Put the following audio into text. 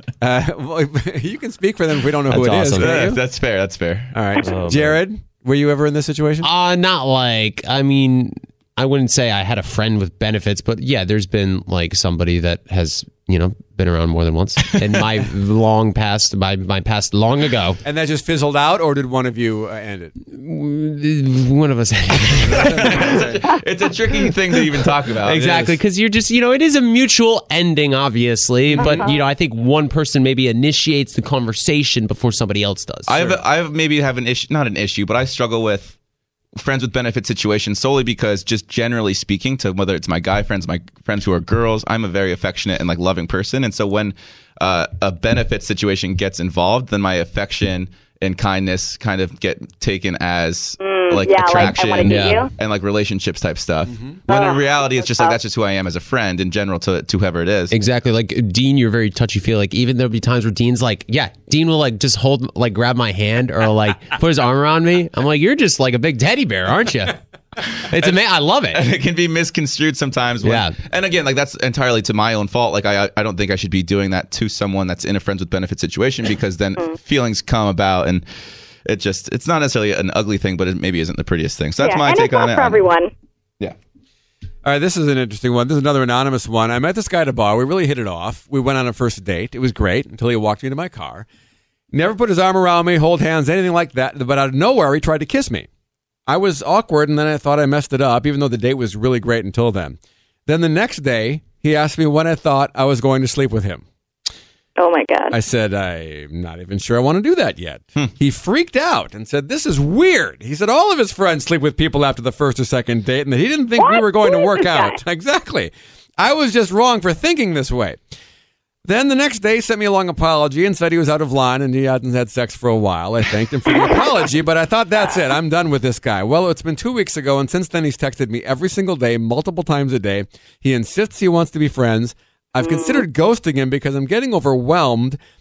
Uh, well, you can speak for them if we don't know who it That's is. awesome. Yeah, that's fair. That's fair. All right. Oh, man. Were you ever in this situation? Uh, not like, I mean, I wouldn't say I had a friend with benefits, but yeah, there's been like somebody that has, you know, been around more than once in my long past, my, my past long ago. and that just fizzled out, or did one of you uh, end it? One of us. it's a tricky thing to even talk about. exactly. Because you're just, you know, it is a mutual ending, obviously, but, you know, I think one person maybe initiates the conversation before somebody else does. I have, I have maybe have an issue, not an issue, but I struggle with friends with benefit situations solely because just generally speaking to whether it's my guy friends, my friends who are girls, I'm a very affectionate and like loving person. And so when uh, a benefit situation gets involved, then my affection and kindness kind of get taken as like yeah, like, I attraction wanna Yeah. and like relationships type stuff. Mm-hmm. When in reality, it's just like that's just who I am as a friend in general to, to whoever it is. Exactly. Like Dean, you're very touchy feel. Like even there'll be times where Dean's like, yeah, Dean will like just hold, like grab my hand or like put his arm around me. I'm like, you're just like a big teddy bear, aren't you? It's amazing. I love it. it can be misconstrued sometimes. When, Yeah. And again, like that's entirely to my own fault. Like I, I don't think I should be doing that to someone that's in a friends with benefit situation because then feelings come about and it just it's not necessarily an ugly thing, but it maybe isn't the prettiest thing. So that's yeah, my and take it's not on it. for everyone. Yeah. All right, this is an interesting one. This is another anonymous one. I met this guy at a bar. We really hit it off. We went on a first date. It was great until he walked me into my car. Never put his arm around me, hold hands, anything like that. But out of nowhere, he tried to kiss me. I was awkward, and then I thought I messed it up, even though the date was really great until then. Then the next day, he asked me when I thought I was going to sleep with him. Oh my god. I said, I'm not even sure I want to do that yet. Hmm. He freaked out and said, This is weird. He said all of his friends sleep with people after the first or second date and that he didn't think we were going to work out. guy? Exactly. I was just wrong for thinking this way. Then the next day, sent me a long apology and said he was out of line and he hadn't had sex for a while. I thanked him for the apology, but I thought that's it. I'm done with this guy. Well, it's been two weeks ago, and since then he's texted me every single day, multiple times a day. He insists he wants to be friends. I've considered ghosting him because I'm getting overwhelmed.